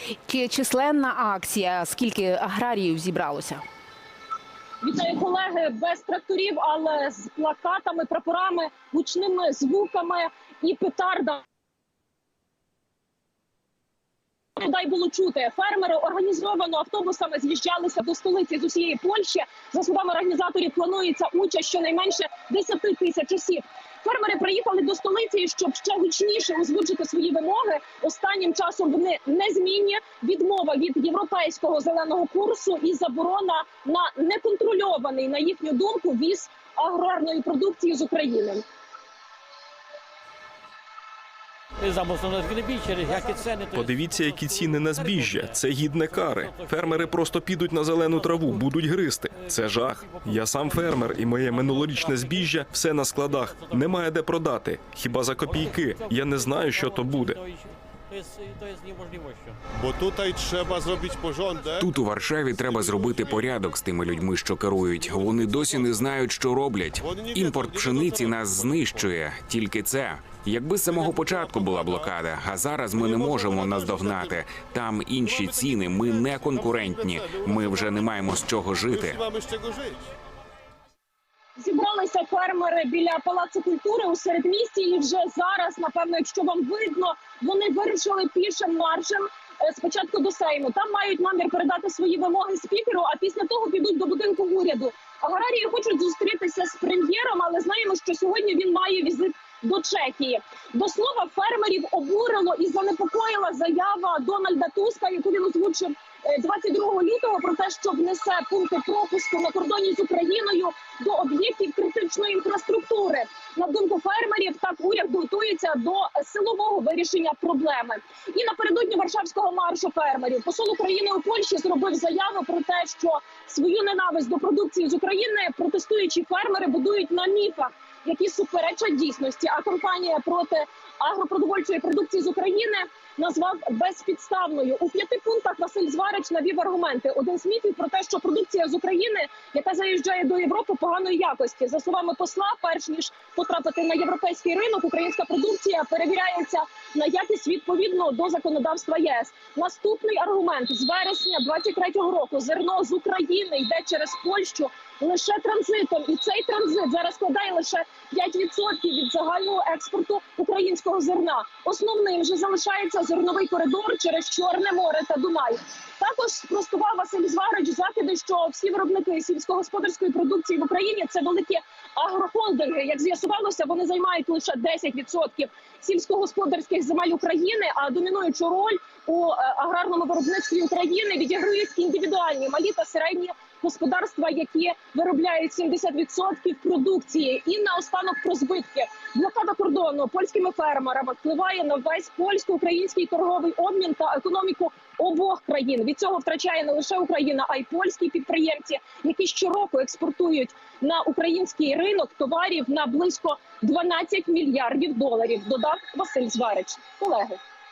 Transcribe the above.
Чи численна акція? Скільки аграріїв зібралося? Вітаю колеги без тракторів, але з плакатами, прапорами, гучними звуками і петардами. Дай було чути. Фермери організовано автобусами з'їжджалися до столиці з усієї Польщі. За словами організаторів, планується участь щонайменше 10 тисяч осіб. Фермери приїхали до столиці, щоб ще гучніше озвучити свої вимоги. Останнім часом вони незмінні. Відмова від європейського зеленого курсу і заборона на неконтрольований, на їхню думку, віз аграрної продукції з України. Подивіться, які ціни на збіжжя. Це гідне кари. Фермери просто підуть на зелену траву, будуть гризти. Це жах. Я сам фермер, і моє минулорічне збіжжя все на складах. Немає де продати. Хіба за копійки? Я не знаю, що то буде. Jest, to jest niemożliwością. Bo tutaj trzeba zrobić porządek. Тут у Варшаві треба зробити порядок з тими людьми, що керують. Вони досі не знають, що роблять. Імпорт пшениці нас знищує. Тільки це. Якби з самого початку була блокада, а зараз ми не можемо наздогнати. Там інші ціни. Ми не конкурентні. Ми вже не маємо з чого жити. Зібралися фермери біля палацу культури у середмісті, і вже зараз, напевно, якщо вам видно, вони вирушили пішим маршем. е, Спочатку до Сейму там мають намір передати свої вимоги спікеру, а після того підуть до будинку уряду. Аграрії хочуть зустрітися з прем'єром, але знаємо, що сьогодні він має візит до Чехії. До слова, фермерів обурило і занепокоїла заява Дональда Туска, яку він озвучив 22 лютого про те, що внесе пункти пропуску на кордоні з Україною до об'єктів критичної інфраструктури. На думку фермерів, так уряд готується до силового вирішення проблеми. І напередодні Варшавського маршу фермерів посол України у Польщі зробив заяву про те, що свою ненависть до продукції з України протестуючі фермери будують на міфах, які суперечать дійсності. А компанія проти агропродовольчої продукції з України назвав безпідставною. У п'яти пунктах Василь Зварич навів аргументи. Один з міфів про те, що продукція з України, яка заїжджає до Європи, поганої якості. За словами посла, перш ніж потрапити на європейський ринок, українська продукція перевіряється на якість відповідно до законодавства єС. Наступний аргумент з вересня 23-го року зерно з України йде через Польщу лише транзитом, і цей транзит зараз складає лише 5% від загального експорту українського зерна. Основним же залишається зерновий коридор через Чорне море та Дунай. Також спростував Василь Зварич закиди, що всі виробники сільськогосподарської продукції в Україні це великі агрохолдинги. Як з'ясувалося, вони займають лише 10% сільськогосподарських земель України, а домінуючу роль у е, аграрному виробництві України відіграють індивідуальні малі та середні господарства, які виробляють 70% продукції. І наостанок про збитки. Блокада кордону польськими фермерами впливає на весь польсько-український торговий обмін та економіку обох країн. Від цього втрачає не лише Україна, а й польські підприємці, які щороку експортують на український ринок товарів на близько 12 мільярдів доларів. Додав Василь Зварич. Колеги.